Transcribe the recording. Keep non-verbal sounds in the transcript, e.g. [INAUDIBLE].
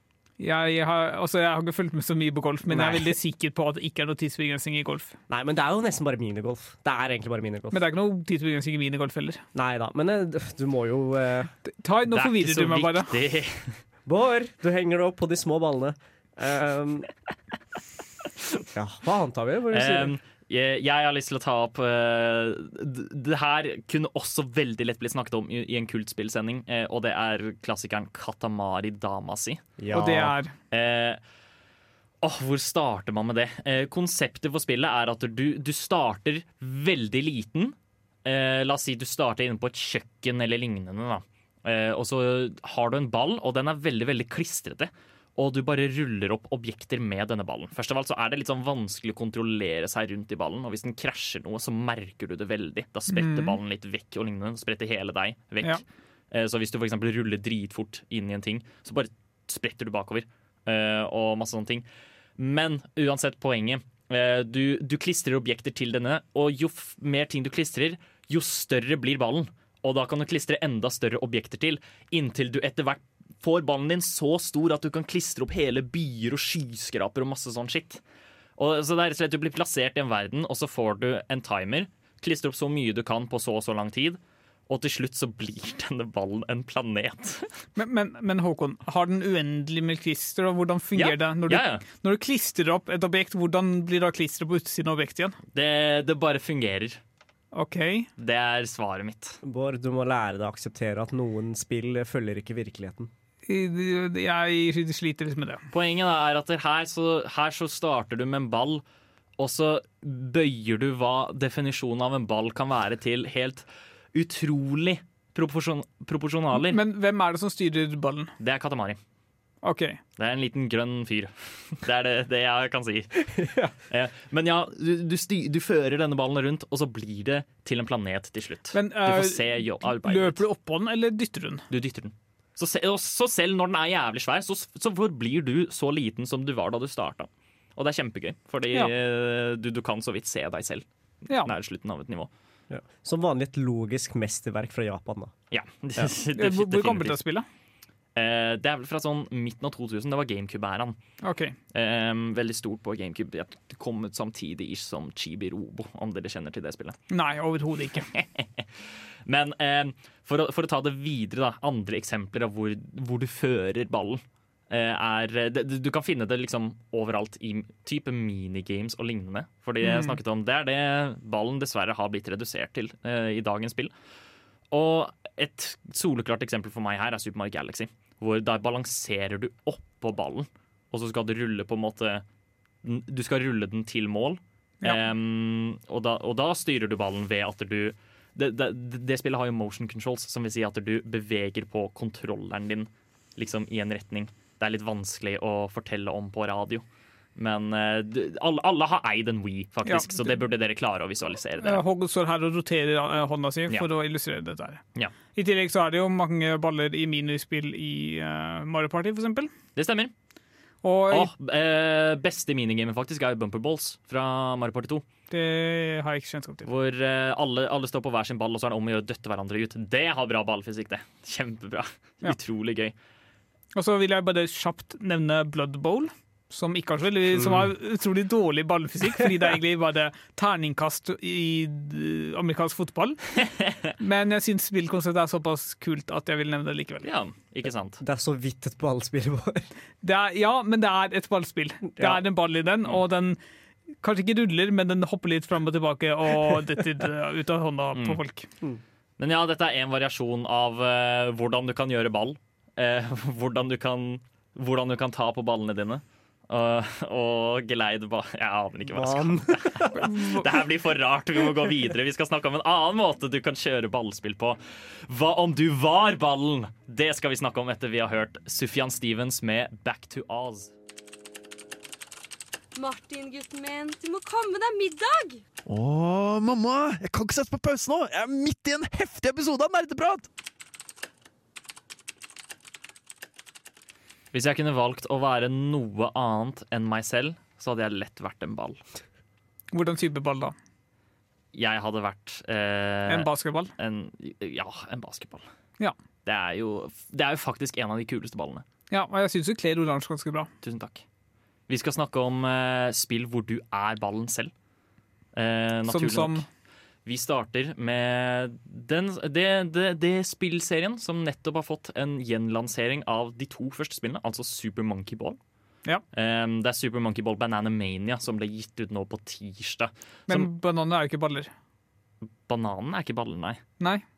Jeg har, altså, jeg har ikke fulgt med så mye på golf, men jeg er veldig sikker på at det ikke er noe tidsbegrensning i golf. Nei, men det er jo nesten bare minigolf. Det er egentlig bare minigolf. Men det er ikke noe tidsbegrensning i minigolf heller. Nei da, men eh, du må jo uh, Ta, nå forvirrer du meg bare. viktig. [LAUGHS] Bård, du henger det opp på de små ballene. Um, [LAUGHS] ja, hva annet har vi? Hva er det du sier? Jeg, jeg har lyst til å ta opp eh, Det her kunne også veldig lett blitt snakket om i, i en kultspillsending, eh, og det er klassikeren Katamari Damasi ja. Og det er åh, hvor starter man med det? Eh, konseptet for spillet er at du, du starter veldig liten. Eh, la oss si du starter inne på et kjøkken eller lignende. Eh, og så har du en ball, og den er veldig veldig klistrete. Og du bare ruller opp objekter med denne ballen. Først av alt så er det litt sånn vanskelig å kontrollere seg rundt i ballen. Og hvis den krasjer noe, så merker du det veldig. Da spretter mm. ballen litt vekk og lignende. Spretter hele deg vekk. Ja. Eh, Så hvis du eksempel ruller dritfort inn i en ting, så bare spretter du bakover. eh, og masse sånne ting. Men uansett poenget. eh, Du, du klistrer objekter til denne, og jo mer ting du klistrer, jo større blir ballen. Og da kan du klistre enda større objekter til, inntil du etter hvert får ballen din så stor at du kan klistre opp hele byer og skyskraper og masse sånn shit. Og, så det er rett og slett Du blir plassert i en verden, og så får du en timer. Klistre opp så mye du kan på så og så lang tid. Og til slutt så blir [LAUGHS] denne ballen en planet. Men, men, men Håkon, har den uendelig med klister, og hvordan fungerer det? Når du, ja, ja. når du klistrer opp et objekt, hvordan blir da klisteret på utsiden av objektet igjen? Det, det bare fungerer. OK. Det er svaret mitt. Bård, du må lære deg å akseptere at noen spill følger ikke virkeligheten. Jeg sliter litt med det. Poenget er at her så, her så starter du med en ball, og så bøyer du hva definisjonen av en ball kan være til helt utrolig proporsjon proporsjonaler. Men hvem er det som styrer ballen? Det er Katamari. Okay. Det er en liten grønn fyr. Det er det, det jeg kan si. [LAUGHS] ja. Men ja, du, du, styr, du fører denne ballen rundt, og så blir det til en planet til slutt. Men du får eh, se jo, arbeidet løper du oppå den, eller dytter du den? Du dytter den. Så, se, så selv når den er jævlig svær, så, så forblir du så liten som du var da du starta. Og det er kjempegøy, fordi Ja. eh, du, du kan så vidt se deg selv Ja. nær slutten av et nivå. Som vanlig et logisk mesterverk fra Japan. da. Ja, [LAUGHS] ja. Hvor, hvor gammelt er spillet? Uh, det er vel fra sånn midten av 2000. Det var GameCube-æraen. Okay. Eh, veldig stort på GameCube. Det kom ut samtidig ish som Chibi Robo, om dere kjenner til det spillet. Nei, overhodet ikke. [LAUGHS] Men eh, for, å, for å ta det videre, da. Andre eksempler av hvor, hvor du fører ballen. eh, Er, det, du kan finne det liksom overalt i type minigames og lignende. For det jeg Mm. snakket om, det er det ballen dessverre har blitt redusert til eh, i dagens spill. Og et soleklart eksempel for meg her er Super Mario Galaxy. Hvor der balanserer du oppå ballen, og så skal du rulle på en måte Du skal rulle den til mål. Ja. Um, og, da, og da styrer du ballen ved at du det, det, det spillet har jo motion controls, som vil si at du beveger på kontrolleren din liksom i en retning. Det er litt vanskelig å fortelle om på radio. Men uh, alle, alle har eid en Wii, faktisk, Ja, så det burde dere klare å visualisere. Dere. Håkon står her og roterer eh, hånda si Ja. for å illustrere dette. her. Ja. I tillegg så er det jo mange baller i minispill i uh, Mario Party, eksempel. Det stemmer. Og Åh, eh, beste minigamet faktisk er Bumper Balls fra Mario Party 2. det har jeg ikke kjennskap til. Hvor eh, alle, alle står på hver sin ball, og så er det om å gjøre å døtte hverandre ut. Det har bra ballfysikk, det. Kjempebra. Ja. Utrolig gøy. Og så vil jeg bare kjapt nevne Blood Bowl. Som, ikke har så veldig, som har utrolig dårlig ballfysikk, fordi det er egentlig bare terningkast i eh, amerikansk fotball. [LAUGHS] Men jeg syns spillkonseptet er såpass kult at jeg vil nevne det likevel. Ja, ikke sant? Det er så vidt et ballspill. vår. Det er, ja, men det er et ballspill. Det er en ball i den, og den kanskje ikke ruller, men den hopper litt fram og tilbake og [LAUGHS] detter ut av hånda på Mm. folk. Men ja, dette er en variasjon av uh, hvordan du kan gjøre ball. Uh, [LAUGHS] hvordan, du kan, hvordan du kan ta på ballene dine. Og, og geleide ball Jeg aner ikke hva jeg skal. [LAUGHS] Det her blir for rart, vi må gå videre. Vi skal snakke om en annen måte du kan kjøre ballspill på. Hva om du var ballen? Det skal vi snakke om etter vi har hørt Sufjan Stevens med Back to Oz. Martin, gutten min, du må komme deg middag! Å, mamma! Jeg kan ikke sette på pause nå! Jeg er midt i en heftig episode av Nerdeprat! Hvis jeg kunne valgt å være noe annet enn meg selv, så hadde jeg lett vært en ball. Hvordan type ball da? Jeg hadde vært eh, En basketball? en, Ja, en basketball. Ja. Det er, jo, det er jo faktisk en av de kuleste ballene. Ja, og jeg syns du kler oransje ganske bra. Tusen takk. Vi skal snakke om eh, spill hvor du er ballen selv. Eh, naturlig som nok. Vi starter med den, det, det, det spillserien som nettopp har fått en gjenlansering av de to første spillene, altså Super Monkey Ball. Ja. Um, det er Super Monkey Ball Banana Mania som ble gitt ut nå på tirsdag. Men bananer er jo ikke baller. Bananen er ikke baller, nei. Nei.